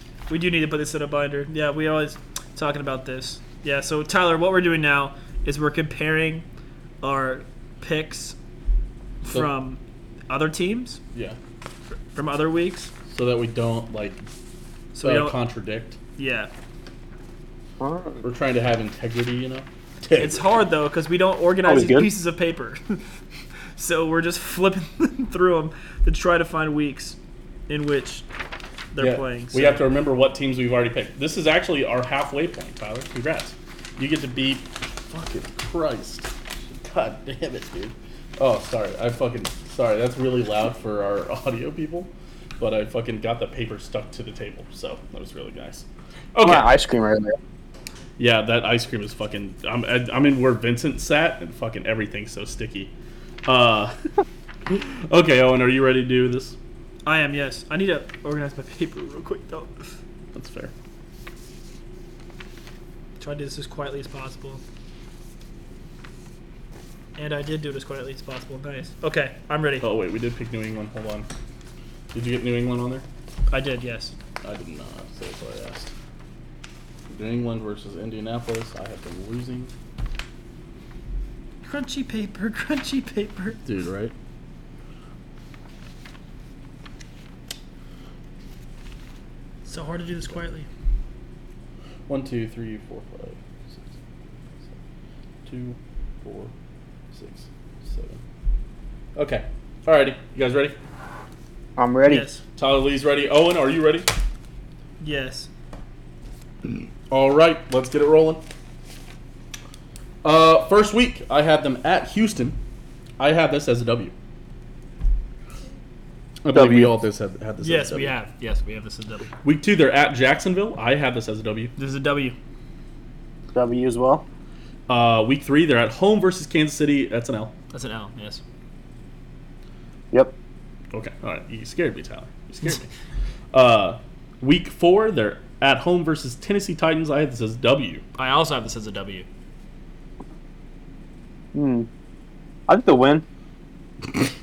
We do need to put this in a binder. Yeah, we always talking about this. Yeah, so Tyler, what we're doing now is we're comparing our picks So- from other teams Yeah. from other weeks. So that we don't, like, So uh, we don't, contradict. yeah. We're trying to have integrity, you know? It's hard though because we don't organize Always these good. pieces of paper, so we're just flipping through them to try to find weeks in which they're Yeah, playing. We so- have to remember what teams we've already picked. This is actually our halfway point, Tyler. Congrats. You get to beat. Fucking Christ. God damn it, dude. Oh, sorry. I fucking. Sorry, that's really loud for our audio people. But I fucking got the paper stuck to the table, so that was really nice. Okay. My ice cream right there. Yeah, that ice cream is fucking. I'm, I'm in where Vincent sat, and fucking everything's so sticky. Uh, okay, Owen, are you ready to do this? I am yes. I need to organize my paper real quick though. That's fair. Try to do this as quietly as possible. And I did do it as quietly as possible. Nice. Okay, I'm ready. Oh wait, we did pick New England. Hold on. Did you get New England on there? I did, yes. I did not. So that's why I asked. New England versus Indianapolis. I have been losing, Crunchy paper, crunchy paper. dude. Right? It's so hard to do this quietly. One, two, three, four, five, six, seven, two, four, six, seven. Okay. Alrighty. You guys ready? I'm ready. Yes. Tyler Lee's ready. Owen, are you ready? Yes. All right, let's get it rolling. Uh, first week, I had them at Houston. I had this as a W. I believe we W. all this had, had this. as Yes, a W. we have. Yes, we have. This is a W. Week two, they're at Jacksonville. I had this as a W. This is a W. W as well. Uh, week three, they're at home versus Kansas City. That's an L. That's an L. Yes. Yep. Okay, all right. You scared me, Tyler. You scared me. Uh, week four, they're at home versus Tennessee Titans. I had this as a W. I also have this as a W. Hmm. I think the win. All